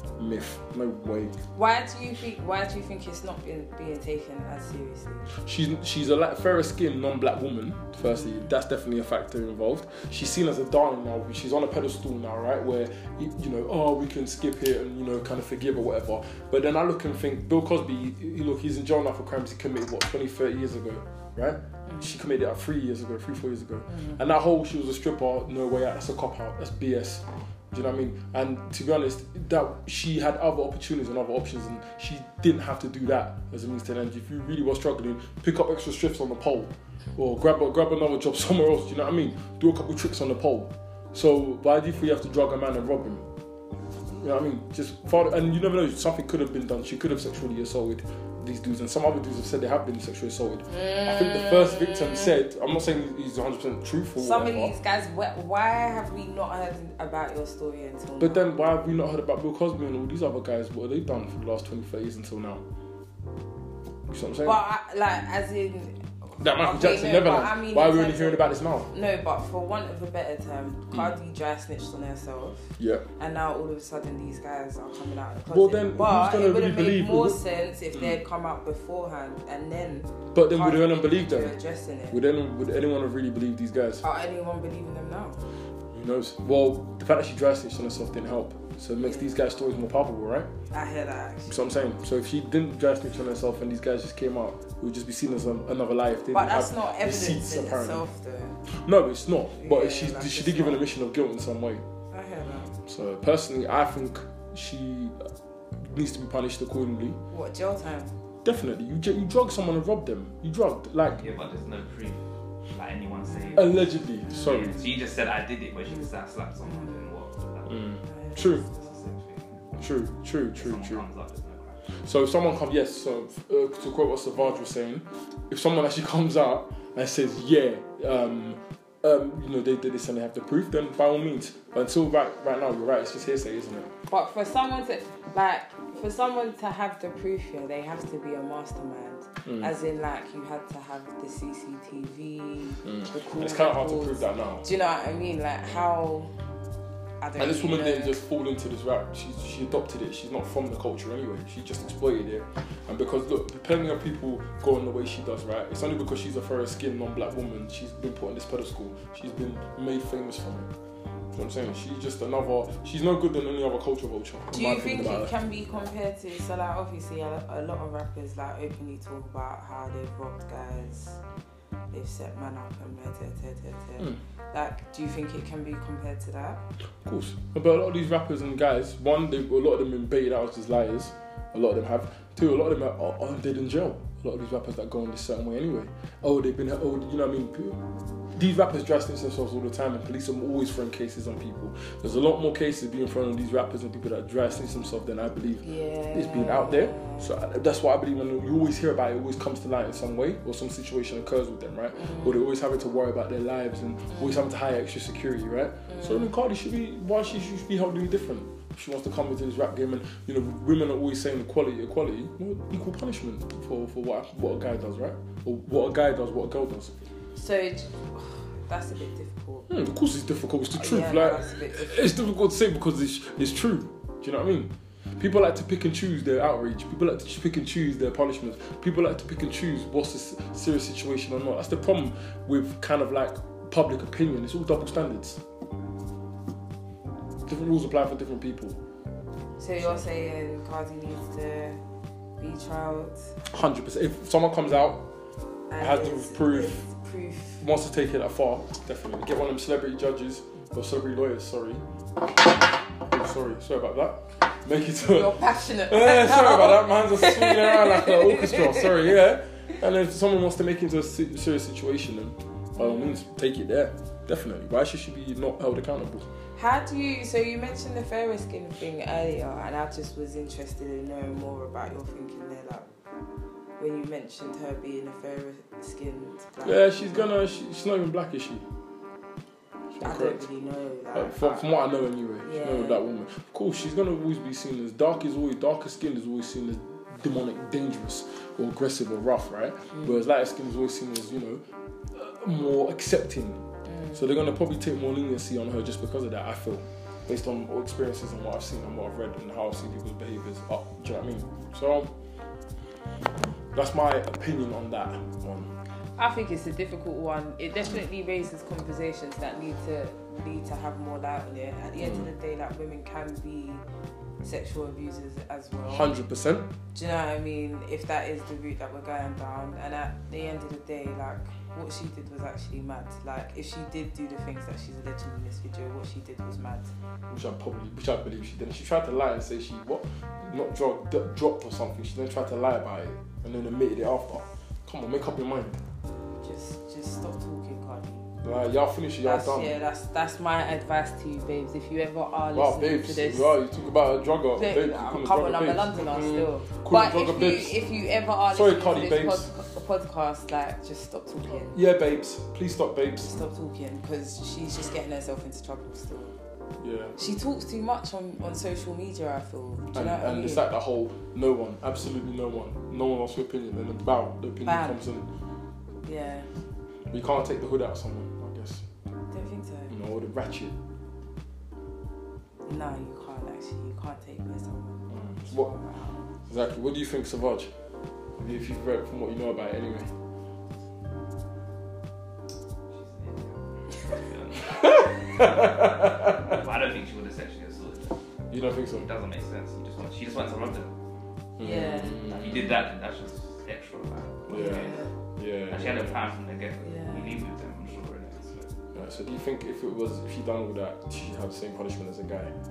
Myth. No way. Mm. Why do you think? Why do you think it's not being being taken as seriously? She's she's a like, fairer skinned non black woman. Firstly, that's definitely a factor involved. She's seen as a darling now. She's on a pedestal now, right? Where you you know, oh, we can skip it and you know, kind of forgive or whatever. But then I look and think, Bill Cosby, you look, he's in jail now for crimes he committed what 20, 30 years ago, right? She committed it like, three years ago, three, four years ago. Mm. And that whole she was a stripper, no way out, that's a cop out, that's BS. Do you know what I mean? And to be honest, that she had other opportunities and other options, and she didn't have to do that as a means to an end. If you really were struggling, pick up extra strips on the pole, or grab a, grab another job somewhere else. Do you know what I mean? Do a couple tricks on the pole. So why do you feel you have to drug a man and rob him? You know what I mean? Just father, and you never know. Something could have been done. She could have sexually assaulted these dudes, and some other dudes have said they have been sexually assaulted. I think the first victim said, I'm not saying he's 100% truthful. or Some of whatever. these guys. wh- Why have we not heard about your story until? But now? then why have we not heard about Bill Cosby and all these other guys? What have they done for the last 25 years until now? You see what I'm saying? But I, like, as in. that Michael okay, Jackson no, but Neverland. I mean, why are in we only terms hearing of- about this now? No, but for want of a better term, Cardi dry snitched on herself, Yeah. and now all of a sudden these guys are coming out. Of the Well, closet. then who's but gonna it would have really made believe- more sense if they had come out beforehand, and then. But then would Cardi anyone really believe were them? Addressing it. Would anyone, would anyone have really believed these guys? Are anyone believing them now? Who knows? Well, the fact that she dry snitched on herself didn't help. So it makes these guys' stories more palpable, right? I hear that. Actually. You see what I'm saying? So if she didn't dry snitch on herself and these guys just came out, it would just be seen as an, another lie if they But didn't have that's not evidence receipts, in apparently. itself, though. No, it's not. But Yeah, she, like she it's did give an not. admission of guilt in some way. I hear that. So personally, I think she needs to be punished accordingly. What jail time? Definitely, you ju- you drug someone and robbed them. You drugged like Yeah, but there's no proof. Like anyone saying. allegedly. Sorry. She just said I did it, but she just said I slapped someone. Then what? Like, Mm. Uh, True, It's the same thing. true, true, If true, someone true. Comes up, there's no crime. So if someone comes, yes. So uh, to quote what Savage was saying, if someone actually comes out and says, yeah, um, um, you know, they did this and they have the proof, then by all means. But until right, right now, you're right. It's just hearsay, isn't it? But for someone to like, for someone to have the proof here, they have to be a mastermind. Mm. As in, like, you had to have the CCTV. The Mm. call And it's kind of hard to prove records. that now. Do you know what I mean? Like how? I don't. And this really woman know. didn't just fall into this rap. She, she adopted it. She's not from the culture anyway. She just exploited it. And because, look, depending on people going the way she does, right? It's only because she's a fairer skinned non black woman. She's been put on this pedestal. She's been made famous from it. You know what I'm saying? She's just another. She's no good than any other culture vulture. in Do my you opinion think about it her. can be compared to so like obviously a, a lot of rappers like openly talk about how they've robbed guys, they've set man up and blah, blah, blah, blah, blah. Mm. Like, do you think it can be compared to that? Of course. But a lot of these rappers and guys, one, they, a lot of them been baited out as liars. A lot of them have. Two, a lot of them are, are, are dead in jail. A lot of these rappers that go in this certain way anyway. Oh, they've been, oh, you know what I mean? These rappers dress themselves all the time and police are always throwing cases on people. There's a lot more cases being thrown on these rappers and people that dress themselves than I believe Yeah. it's been out there. So I- that's why I believe when you always hear about it, it always comes to light in some way or some situation occurs with them, right? Mm-hmm. Or they're always having to worry about their Mm-hmm. lives and always having to hire extra security, right? So then Cardi should be, why she should be held any different? she wants to come into this rap game and you know women are always saying equality, equality. Well, equal punishment for, for what what a guy does, right? Or what a guy does, what a girl does. So it- that's a bit difficult. Hmm, of course, it's difficult. It's the truth. Uh, Yeah, like that's a bit difficult. it's difficult to say because it's it's true. Do you know what I mean? People like to pick and choose their outrage. People like to pick and choose their punishments. People like to pick and choose what's a s- serious situation or not. That's the problem with kind of like public opinion. It's all double standards. Different rules apply for different people. So you're saying Cardi needs to be trialed Hundred percent. If someone comes out and Has to it's- prove- it's proof. wants to take it that far, definitely get one of them celebrity judges or celebrity lawyers. Sorry. Oh, sorry. Sorry about that. Make it to You're passionate. Eh, sorry about that. Man's just swinging around like an orchestra. Sorry, yeah. And if someone wants to make it into a se- serious situation, then by all means, take it there. Definitely. Why should she be not held accountable? How do you? So you mentioned the fairer skin thing earlier, and I just was interested in knowing more about your thinking there. Like when you mentioned her being a fairer skinned. Like, Yeah, she's gonna. She, she's not even black, is she? She's I not correct. don't really know. Like, Like, from, from what I know, anyway, she's not a Yeah. black woman. Of course, she's gonna always be seen as dark. Is always darker skin is always seen as demonic, dangerous, or aggressive or rough, right? Mm. Whereas lighter skin is always seen as you know uh, more accepting, Mm. So they're gonna probably take more leniency on her just because of that. I feel, based on all experiences and what I've seen and what I've read and how I've seen people's behaviors up. Do you know what I mean? So that's my opinion on that one. I think it's a difficult one. It definitely raises conversations that need to need to have more light on it. At the end of the day, like women can be sexual abusers as well. Hundred percent. Do you know what I mean? If that is the route that we're going down, and at the end of the day, like what she did was actually mad. Like if she did do the things that she's alleging in this video, what she did was mad. Which I probably, which I believe she did. She tried to lie and say she what, not drug, d- dropped or something. She then tried to lie about it and then admitted it after. Come on, make up your mind. Just, just stop talking, Cardi. Like y'all finish it, y'all That's, done. yeah, that's that's my advice to you, babes. If you ever are listening Wow, to babes, this, wow, you talk about a drugger. They- Babes, you nah, call them come on, drugger I'm a babes. Londoner Mm. still. Call them But drugger if you, babes. if you ever are Sorry, listening Cardi to this babes. pod- podcast, like just stop talking. Yeah, babes, please stop, babes. Stop talking because she's just getting herself into trouble still. Yeah. She talks too much on, on social media. I feel. Do you know And, what I and mean? it's like the whole no one, absolutely no one, no one wants your opinion, and about the opinion Bam. comes in. yeah, We can't take the hood out of someone, I guess. don't think so. You know, or the ratchet. No, you can't actually. You can't take this. on. What exactly? What do you think, Savage? If you've read from what you know about it, anyway. She's an idiot. But I don't think she would have sexually assaulted her. You don't think so? It doesn't make sense. You just want, she just went to London. Yeah. If you Mm. did that, then that's just extra. Like, what are you Yeah. doing? And she had Yeah. a plan from the get go. Yeah. We leave with them, I'm sure. innit? So yeah. So do you think if it was if she done all that, she'd have the same punishment as a guy?